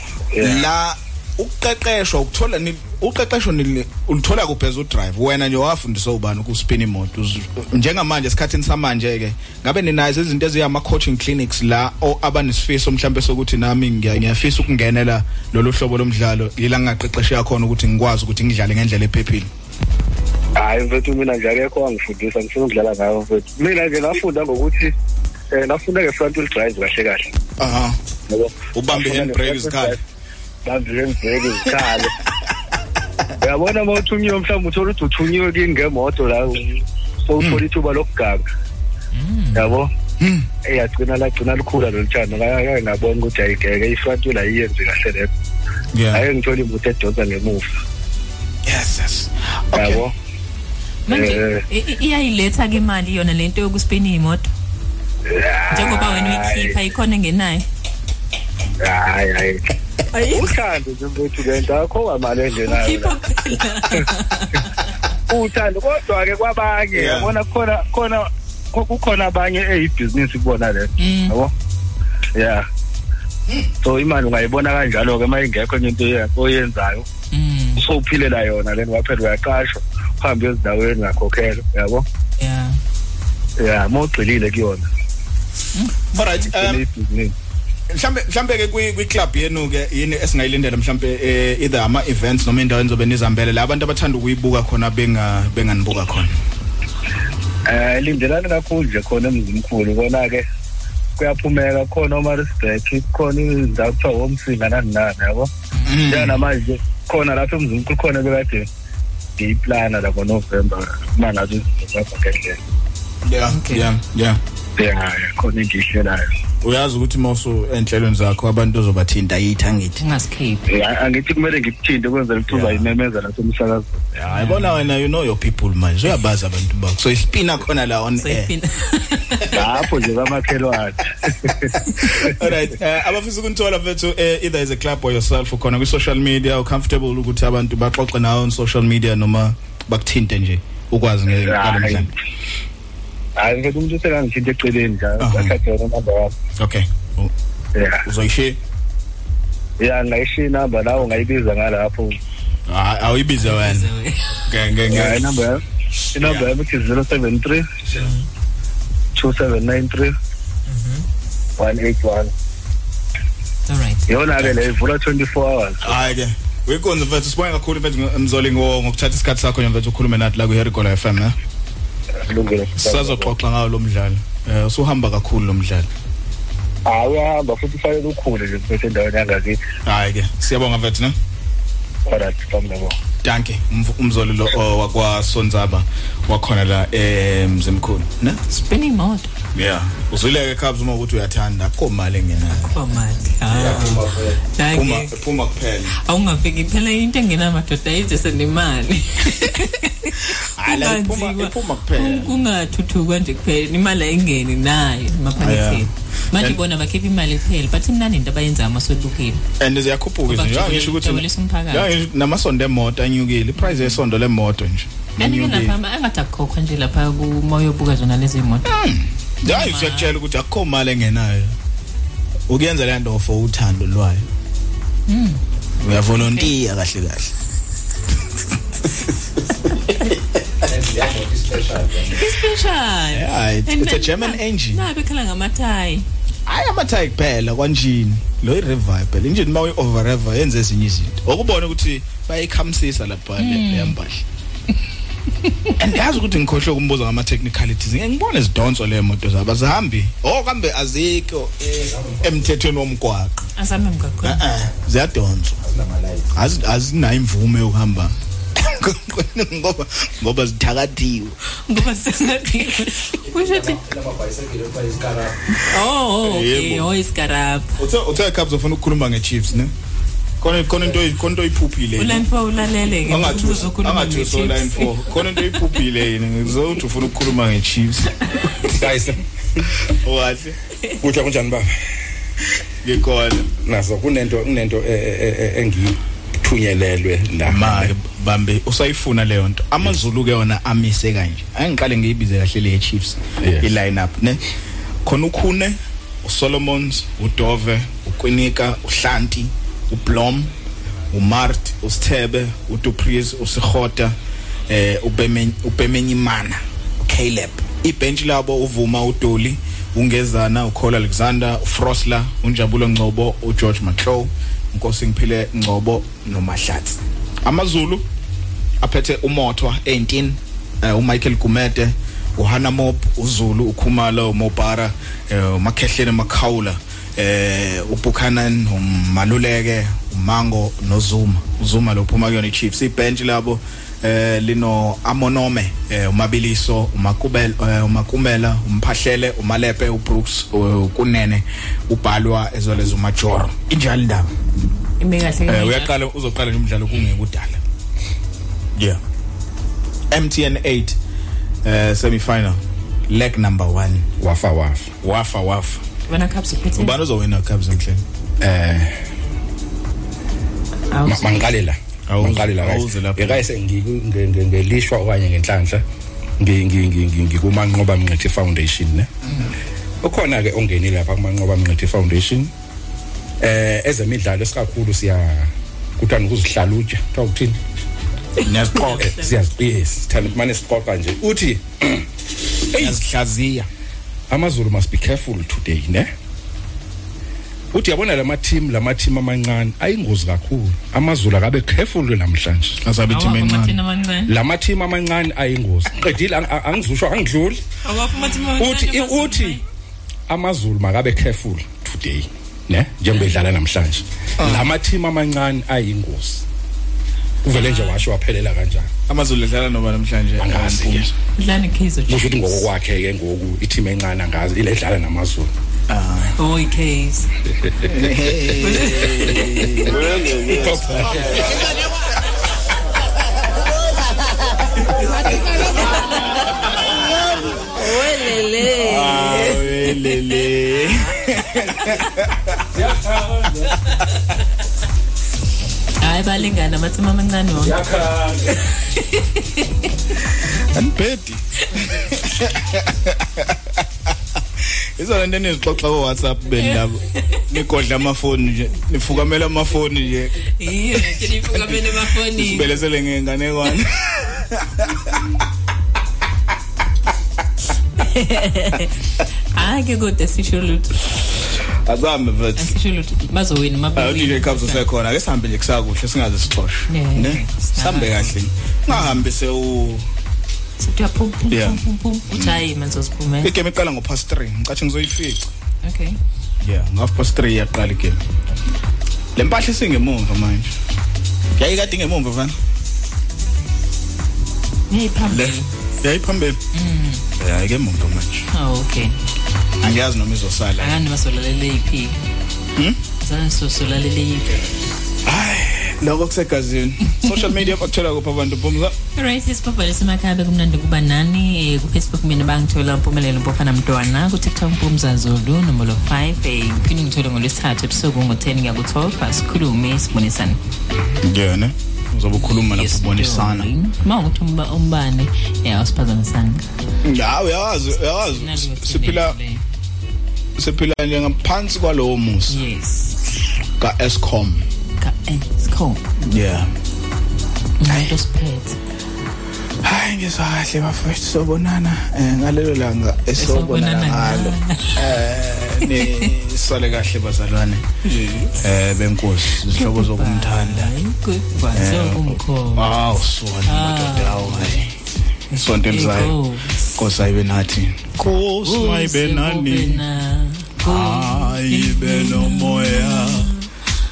La ukuqeqeshwa ukuthola ni uqeqesho ni ulithola kuphezulu drive wena nje wafundiswa ubani ukuspin imoto? Njengamanje esikhathini samanje ke ngabe ninazo izinto eziyama coaching clinics la o abanisifiso mhlambe sokuthi nami ngiya- ngiyafisa ukungenela lolu hlobo lomdlalo yila ngaqeqeshe yakhona ukuthi ngikwazi ukuthi ngidlale ngendlela ephephile? Hayi mfethu mina nje akekho wangifundisa ngifuna ukudlala ngayo mfethu. Mina nje ngafunda ngokuthi um ngafunda nge-front wheel drive kahle kahle. Aha. Ubambe handbrake izikhali. bambe handbrake izikhali. Uyabona uma uthunyiwe mhlawumbe uthola ukuthi uthunyiwe kini ngemoto la sowuthola ithuba lokuganga. Yabo? Eyagcina lagcina lukhula lolu kake ngabona ukuthi ayigeke i-front wheel ayiyenzi kahle leyo. Ake ngithole imoto edonsa ngemuva. Yabo. Manje Eh. iyayiletha ke imali yona lento yokuspina imoto njengoba wena uyikhipha ikhona engenayo? Hayi hayi. Uthando nje mfethu lento akho ukhipha kuphela. Uthando kodwa ke kwabanye yabona khona khona ku- kukhona abanye eyibhizinisi kubona le. Yabo? Yeah. So imali ungayibona kanjalo ke mayingekho enye into oye- oyenzayo. Usowuphilela yona leni waphela uyaqashwa uhambe ezindaweni ngakhokhelwa yabo yeah. Yeah mawugxilile kuyona. Alright um mhlambe mhlambe ke kwi kwi club yenu ke yini esingayilindela mhlambe eh, either ama events noma indawo enizobe nizambele la abantu abathanda ukuyibuka khona benga benganibuka khona? Eh lindelani kakhulu nje khona emzimkhulu kona ke kuyaphumeka khona omarisbek khona izindawo kuthiwa womsinga nani nani yabo njengamanje khona lapho emzimkhulu khona bekade ngiyiplana la ngonovemba uma ngabe izinto zakho ngendlela. Yeah yeah yeah. Yeah khona engiyihlelayo uyazi ukuthi mawusu enhlelweni zakho abantu ozobathinta yithi angithi? Ungaskip Eh, angithi kumele ngikuthinte ukwenzela ukuthi uzayimemeza nasemsakazweni hayi bona wena you know your people manje uyabazi abantu bakho. So ispina khona la on air. Lapho nje kamakhelwane alright eh, abafisa ukunithola mfethu eh, either as a club or yourself ukhona kwi social media ucomfortable ukuthi abantu baxoxe nawe on social media noma bakuthinte nje ukwazi nge- ngalo mdlalo. Hayi mfethu umuntu usengangithinta eceleni njalo athathe yona number wami okay yeah uzoyishiya ya ngayishiya inamba nawe ungayibiza ngalapho Ah, awuyibize wena Nge- nge- nge- Yeah, inamba yami inamba yami ithi 073 2793 181 alright yona ke le ivula 24 hours. Hayi ke. Uyikonze mfethu sibonge kakhulu mfethu mzoli ngo- ngokuthatha isikhathi sakho nje mfethu ukhulume nathi la ku Herigola FM eh? Kulungile. Sisazoxoxa ngawo lo mdlalo. Eh usuhamba kakhulu lo mdlalo. Hayi uyahamba futhi ufanele ukhule nje mfethu endaweni yangakithi. Hayi ke siyabonga mfethu ne? Alright kamnabo danke Umv- umzoli lo oh, wakwasonzaba wakhona la emzimkhulu ne? Spin imoto yeah. Uzwileke cabs uma ukuthi uyathanda. Akho mali engenayo kwamanje phuma phuma kuphela. Awungafiki phela into engenamadoda ayize senemali. Hayi, iphuma- iphuma kuphela. kungathuthukwa nje kuphela. Imali ayingeni nayo emaphaketheni Yeah. manje And- bona bakhipha imali kuphela but imnandi into abayenzayo amasolukile and ziyakhuphuka Ngoba izinto kujabule- ngisho ukuthi kujabulisa umphakathi. Ya, ngisho namasondo emoto anyukile. Iprice yesondo lemoto nje. Kanti ke Inyukile. lapha? Angathi akukhokhwa nje lapha kumoya obuka zona lezi moto. Hayi usiyakutshela ukuthi akukho mali engenayo. Ukuyenza le nto for uthando lwayo. Mm. uyavolontiya kahle kahle. Ispecial Yeah, it- it's a German engine. na bekhala ngamathayi hayi amathayi kuphela kwanjini? Lo i-revive phela. Injini uma uyi-overever yenze ezinye izinto. Okubona ukuthi bayayikhamisisa lapha le- Mm. leya mpahla and yazi ukuthi ngikhohlwe kumbuza ngama-technicalities ngeke ngibone zidonso le moto zabo azihambi. Oh kambe azikho emthethweni womgwaqo. Asame mgaqweni Eh, ziyadonswa. Azi- azinayo imvume yokuhamba. Ngoba ngoba zithakathiwe. Ngoba sengathi kusho ukuthi oh okay. Yebo. oh isikarabha uthe uthe cabs ufuna ukukhuluma nge-chiefs ne? Khona khona into khona into oyiphuphile uline four ulalele ke uzokhuluma angathi uso line 4 khona into oyiphuphile yini? Ngizothi ufuna ukukhuluma nge-chiefs. Guys wahle. kutsha kunjani baba? Ngikhona nazo kunento kunento eh, eh, eh, engithunyelelwe la. Ma bambe usayifuna leyo nto. Amazulu ke yona amise kanje. Angiqale ngiyibize kahle le chiefs i line up ne? Khona ukhune uSolomons uDove uQinika uHlanti uBlom uMart uSithebe uDupris uSikhota eh uBemen uBemenyimana uCaleb. Ibench labo uvuma uDoli ungezana uCole Alexander uFrosler unjabulo Ngcobo uGeorge Maclow inkosi ngiphile Ngcobo noMahlatsi. amaZulu aphethe umothwa 18 uh, uMichael Gumede uHana Mop uZulu uKhumalo uMobara eh, uMakhehleni Makhawula eh uBuchanan uMaluleke uMango noZuma. uZuma lo phuma kuyona iChiefs. Ibench labo eh lino Amonome eh, umabiliso uMakubela eh, uMakumela umphahlele uMalepe uBrooks u- kunene ubhalwa ezoleza uMajoro. Injalo indaba? Ime kahle eh ke uyaqala uzoqala nje umdlalo kungekudala yeah. MTN 8 uh semi final leg number 1 wafa wafa. Wafa wafa. Wena caps uphethe ubani uzowina Cubs emhleni eh mangiqale la mangiqale la ekayise ngelishwa okanye ngenhlanhla ngi- ngi- ngi- ngi- ngikumanqoba mnqethi foundation ne? Ukhona ke ongenile lapha kumanqoba mnqethi foundation. Eh ezemidlalo esikakhulu siya kuthanda ukuzihlalutya kuthiwa ukuthini? Niyasiqoqa Eh, siyazi yes sithanda kumane siqoqa nje. Uthi yazihlaziya amazulu must be careful today ne? Uthi yabona lama team lama team amancane ayingozi kakhulu. Amazulu akabe careful namhlanje. Asabe team encane. lama team amancane ayingozi. Qedile ang- ang- angizusho angidluli. Uthi uthi amazulu makabe careful today ne? Njengoba edlala namhlanje. Lama team amancane ayingozi. Uvele nje washo waphelela kanjani? Amazulu edlala noma namhlanje. Angazi ke. Angiphuzi. udlani kaizer kusho ukuthi ngokokwakhe ke ngoku i-team encane angazi ile edlala namazulu. Oh icase welele. Awelele hayi balingana amathimi amancane wona anibhedi izona nto enizixoxa ko-whatsapp beni labo. Nigodla amafoni nje nifukamela amafoni nje. Iyo nje nifukamele emafonini. Sibelesele ngenganekwane hayi ke kodwa sisho lutho azame but asisho lutho bazowina DJ Cubs usekhona ke sihambe nje kusakuhle singaze sixoshwe Yeah. ne? sihambe kahle. Ungahambi se u sithiwa pum pum Yeah. pum pum pum uthi hayi manje uziphumela igame iqala ngo past 3 ngicathi ngizoyifica. Okay. Yeah ngaf past 3 yaqala igame le mpahla isingemumva manje. Yayikade ingemumva fana hey le. Phambili yayiphambili mm. Yeah ikemumva manje oh okay. Angiyazi noma izosala akani basolalele yiphi Hmm? zani sosolalele yiphi lokho kusegazini social media bakuthola kuphi abantu bomza Right, isibhabhale semakhabe kumnandi kuba nani eh, ku-Facebook mina bangithola umpumelelo mpofana mntwana. Ku-tiktok mpumza zulu nombolo 5 eh, ngiphinde ngithole ngolwesithathu ebusuku ngo-10 kuya ku-12 asikhulume sibonisane yeah ne uzobe ukhuluma lapho ubonisana. uma ukuthi umba- umbane ya usiphazamisanga ya uyawazi uyawazi. Siphila siphila ngaphansi kwalowo musa yes. Ka Escom ka Escom yeah. Umuntu osiphethe. Hayi ngizwa kahle bafethu sobonana. Eh ngalelo langa esobonana ngalo. Eh ni sale kahle bazalwane. Eh benkosi izihlobo zokumthanda. Wow sona madoda awu hayi. Isonto elizayo Nkosi ayibe nathi Nkosi mayibe nani ayibe nomoya